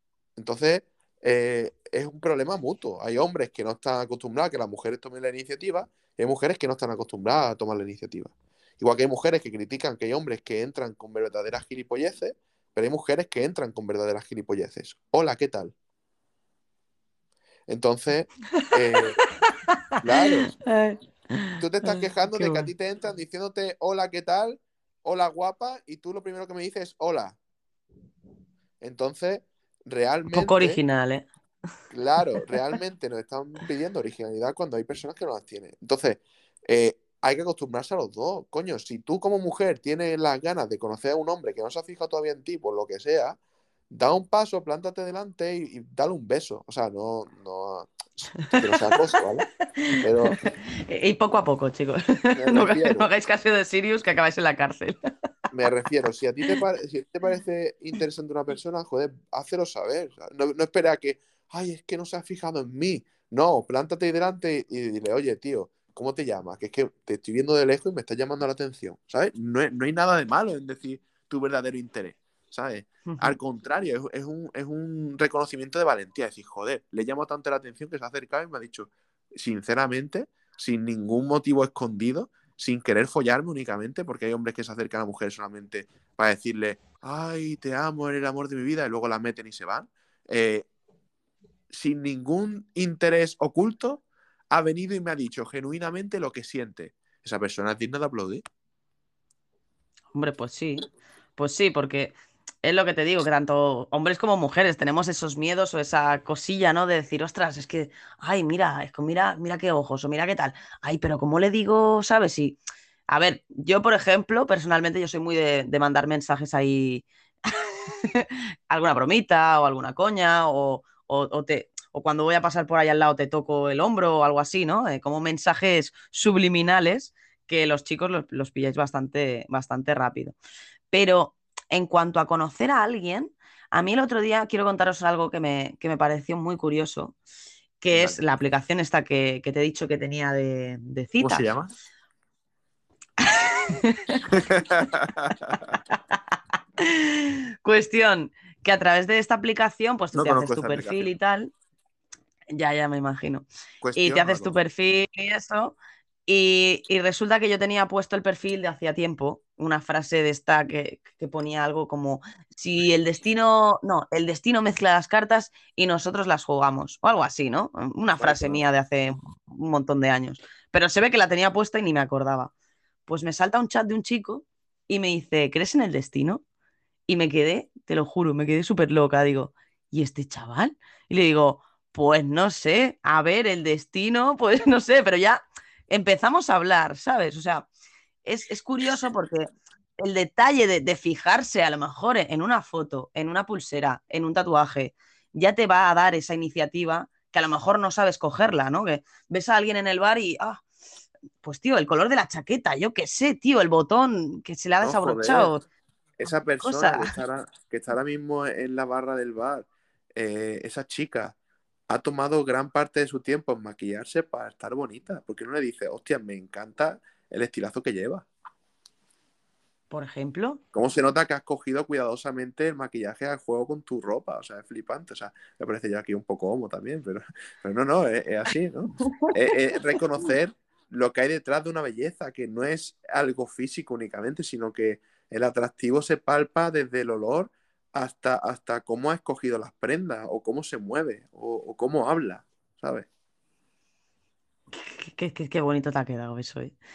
Entonces, eh, es un problema mutuo. Hay hombres que no están acostumbrados a que las mujeres tomen la iniciativa y hay mujeres que no están acostumbradas a tomar la iniciativa. Igual que hay mujeres que critican que hay hombres que entran con verdaderas gilipolleces, pero hay mujeres que entran con verdaderas gilipolleces. Hola, ¿qué tal? Entonces, eh, claro, tú te estás quejando de que a ti te entran diciéndote hola, ¿qué tal? Hola, guapa, y tú lo primero que me dices es hola. Entonces, Un realmente, poco original, ¿eh? claro, realmente nos están pidiendo originalidad cuando hay personas que no las tienen. Entonces, eh, hay que acostumbrarse a los dos. Coño, si tú como mujer tienes las ganas de conocer a un hombre que no se ha fijado todavía en ti, por lo que sea, da un paso, plántate delante y, y dale un beso. O sea, no, no, que no sea acoso, ¿vale? Pero Y poco a poco, chicos. No, no hagáis caso de Sirius que acabáis en la cárcel. Me refiero, si a ti te, pare- si a ti te parece interesante una persona, joder, házelo saber. No, no espera a que, ay, es que no se ha fijado en mí. No, plántate delante y, y dile, oye, tío, ¿cómo te llamas? Que es que te estoy viendo de lejos y me estás llamando la atención, ¿sabes? No, es- no hay nada de malo en decir tu verdadero interés, ¿sabes? Al contrario, es, es un, es un reconocimiento de valentía. Decir, joder, le llamo tanto la atención que se ha acercado y me ha dicho, sinceramente, sin ningún motivo escondido, sin querer follarme únicamente, porque hay hombres que se acercan a mujeres solamente para decirle, ay, te amo, eres el amor de mi vida, y luego la meten y se van. Eh, sin ningún interés oculto, ha venido y me ha dicho genuinamente lo que siente. Esa persona es digna de aplaudir. Hombre, pues sí. Pues sí, porque es lo que te digo, que tanto hombres como mujeres tenemos esos miedos o esa cosilla, ¿no? De decir, ostras, es que, ay, mira, es que mira, mira qué ojos, o mira qué tal. Ay, pero ¿cómo le digo, sabes? Y, a ver, yo, por ejemplo, personalmente, yo soy muy de, de mandar mensajes ahí, alguna bromita o alguna coña, o, o, o te. O cuando voy a pasar por ahí al lado te toco el hombro o algo así, ¿no? Eh, como mensajes subliminales que los chicos los, los pilláis bastante, bastante rápido. Pero en cuanto a conocer a alguien, a mí el otro día quiero contaros algo que me, que me pareció muy curioso, que es la aplicación esta que, que te he dicho que tenía de, de ¿Cómo citas. se llama? Cuestión que a través de esta aplicación, pues tú No te haces tu perfil aplicación. y tal. Ya, ya me imagino. Y te no haces tu perfil y eso. Y, y resulta que yo tenía puesto el perfil de hacía tiempo, una frase de esta que, que ponía algo como, si el destino, no, el destino mezcla las cartas y nosotros las jugamos, o algo así, ¿no? Una frase mía de hace un montón de años. Pero se ve que la tenía puesta y ni me acordaba. Pues me salta un chat de un chico y me dice, ¿crees en el destino? Y me quedé, te lo juro, me quedé súper loca. Digo, ¿y este chaval? Y le digo, pues no sé, a ver, el destino, pues no sé, pero ya empezamos a hablar, ¿sabes? O sea, es, es curioso porque el detalle de, de fijarse a lo mejor en una foto, en una pulsera, en un tatuaje, ya te va a dar esa iniciativa que a lo mejor no sabes cogerla, ¿no? Que ves a alguien en el bar y, ah, pues tío, el color de la chaqueta, yo qué sé, tío, el botón que se le ha desabrochado. Esa persona que está, ahora, que mismo en la barra del bar, eh, esa chica, ha tomado gran parte de su tiempo en maquillarse para estar bonita. Porque no le dice, hostia, me encanta el estilazo que lleva. Por ejemplo, ¿Cómo se nota que has cogido cuidadosamente el maquillaje al juego con tu ropa? O sea, es flipante. O sea, me parece yo aquí un poco homo también, pero, pero no, no, es, es así, ¿no? Es, es reconocer lo que hay detrás de una belleza, que no es algo físico únicamente, sino que el atractivo se palpa desde el olor hasta, hasta cómo ha escogido las prendas, o cómo se mueve, o, o cómo habla, ¿sabes? qué, qué- qué bonito te ha quedado eso, ¿eh?